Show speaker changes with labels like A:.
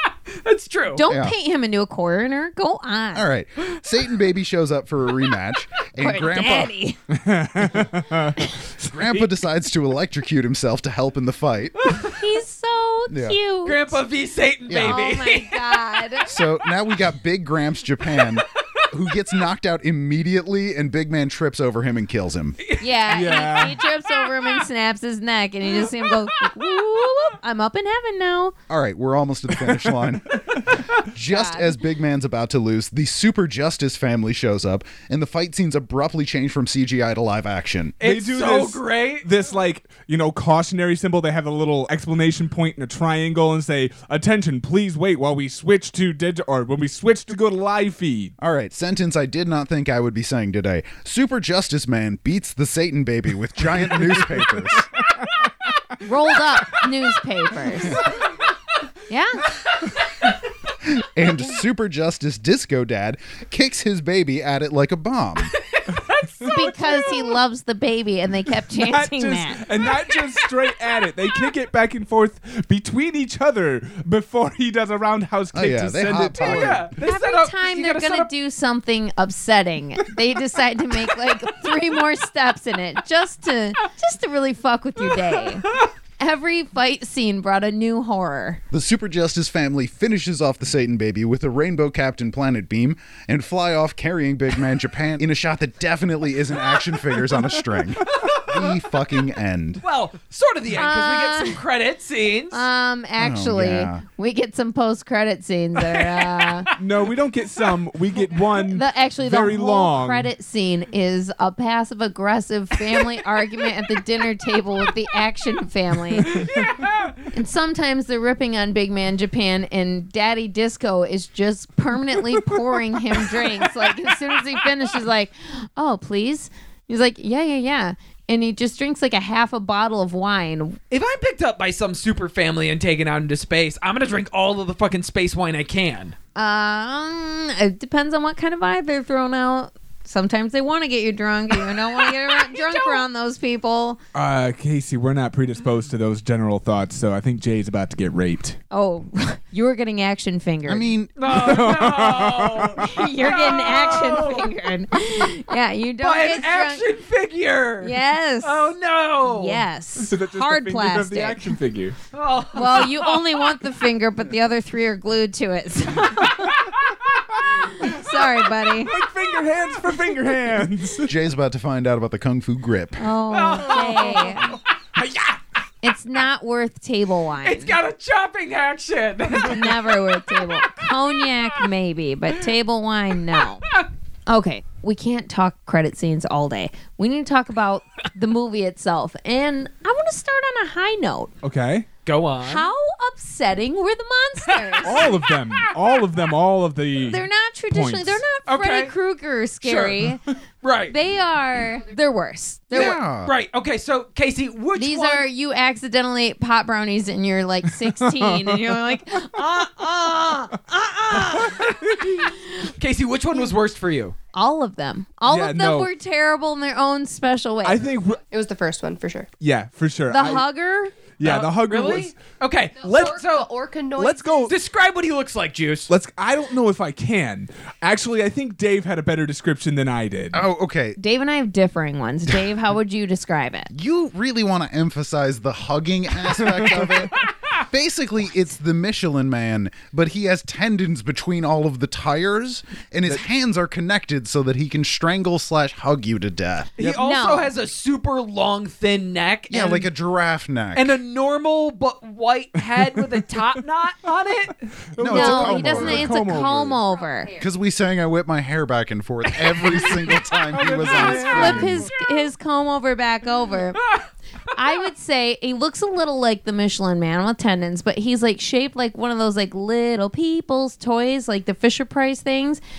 A: said.
B: That's true.
A: Don't
C: Yeah.
A: paint him into a coroner. Go on.
C: All right. Satan Baby shows up for a rematch, and
A: Or
C: grandpa,
A: Daddy.
C: grandpa decides to electrocute himself to help in the fight.
A: He's so
C: Yeah.
A: cute.
B: Grandpa v Satan,
C: Yeah.
A: Oh
B: baby.
A: my god.
C: So now we got Big Gramps Japan, who gets knocked out immediately, and Big Man trips over him and kills him.
A: Yeah.
D: Yeah.
A: He, he trips over him and snaps his neck, and you just see him go. like, "Whoop, I'm up in heaven now.
C: All right, we're almost at the finish line. Just
A: God.
C: as Big Man's about to lose, the Super Justice family shows up, and the fight scenes abruptly change from CGI to live action.
B: it's
D: they do
B: so
D: this,
B: great.
D: This like you know cautionary symbol. They have a little exclamation point and a triangle and say, "Attention, please wait while we switch to dig or when we switch to go to live feed."
C: All right, sentence I did not think I would be saying today. Super Justice Man beats the Satan baby with giant newspapers.
A: Rolled up newspapers. Yeah.
C: And Super Justice Disco Dad kicks his baby at it like a bomb.
A: Because he loves the baby, and they kept
D: Not
A: chanting
D: just,
A: that.
D: and not just straight at it. They kick it back and forth between each other before he does a roundhouse kick
C: Oh, yeah,
D: to
C: they
D: send
C: hot
D: it to
C: pocket.
D: her.
B: yeah. They
A: Every
B: set up,
A: time
B: you
A: they're
B: gotta set
A: gonna
B: up-
A: do something upsetting, they decide to make like three more steps in it just to just to really fuck with your day. Every fight scene brought a new horror.
C: The Super Justice family finishes off the Satan baby with a rainbow captain planet beam and fly off carrying Big Man Japan in a shot that definitely isn't action figures on a string. The fucking end.
B: Well, sort of the end because we
A: Uh,
B: get some credit scenes.
A: Um, actually,
C: yeah.
A: we get some post-credit scenes that are uh,
D: No, we don't get some. We get one.
A: the actually the
D: very
A: whole
D: long.
A: credit scene is a passive-aggressive family argument at the dinner table with the action family. And sometimes they're ripping on Big Man Japan, and Daddy Disco is just permanently pouring him drinks. Like as soon as he finishes, like, oh please, he's like, yeah, yeah, yeah, and he just drinks like a half a bottle of wine.
B: if I'm picked up by some super family and taken out into space, I'm gonna drink all of the fucking space wine I can.
A: Um, it depends on what kind of vibe they're thrown out. Sometimes they want to get you drunk, and you don't want to get around, drunk around those people.
D: Uh, Casey, we're not predisposed to those general thoughts, so I think Jay's about to get raped.
A: Oh, you were getting action fingered.
C: I mean,
B: Oh no!
A: you're getting action fingered. yeah, you don't
B: By
A: get
B: an
A: drunk.
B: action figure.
A: Yes.
B: Oh no.
A: Yes.
D: So that's just
A: Hard
D: the finger Of the
A: plastic.
D: action figure.
B: Oh.
A: Well, you only want the finger, but the other three are glued to it. so- Sorry, buddy.
D: finger hands for finger hands.
C: Jay's about to find out about the kung fu grip.
A: Oh, okay.
B: Yeah.
A: It's not worth table wine.
B: It's got a chopping action.
A: Never worth table. Cognac, maybe, but table wine, no. Okay, we can't talk credit scenes all day. We need to talk about the movie itself. And I want to start on a high note.
D: Okay.
B: Go on.
D: Oh.
A: How upsetting were the monsters?
D: All of them. All of them. All of the.
A: They're not traditionally.
D: Points.
A: They're not
B: Okay.
A: Freddy Krueger scary.
B: Right.
A: they are they're worse. They're wor-
C: yeah.
B: right. Okay. So Casey, which
A: These
B: one-
A: are you accidentally ate pot brownies and you're like 16 and you're like "Uh,
B: Casey, which one was worst for you?
A: all of them. All
D: Yeah,
A: of them
D: no.
A: were terrible in their own special way.
D: I think, r-
E: It was the first one for sure.
D: yeah, for sure.
A: the
D: I-
A: hugger
D: Yeah,
B: Uh,
D: the hugger
B: really?
D: was.
B: Okay. Let's
E: the
B: so
E: orca noise.
D: Let's go.
B: describe what he looks like, Juice.
D: Let's. I don't know if I can. Actually, I think Dave had a better description than I did.
C: Oh, okay.
A: Dave and I have differing ones. Dave, how would you describe it?
C: You really want to emphasize the hugging aspect of it. Basically, it's the Michelin man, but he has tendons between all of the tires, and his hands are connected so that he can strangle slash hug you to death.
B: He also
A: No.
B: has a super long, thin neck.
C: Yeah,
B: and-
C: like a giraffe neck.
B: and a normal but white head with a top knot on it.
C: no,
A: No, he
C: it's a comb
A: doesn't. It's a comb over.
C: Because we sang "I whip my hair back and forth" every single time he was on
A: Flip
C: screen.
A: his his comb over back over. I would say he looks a little like the Michelin Man with tendons, but he's like shaped like one of those like little people's toys, like the Fisher Price things.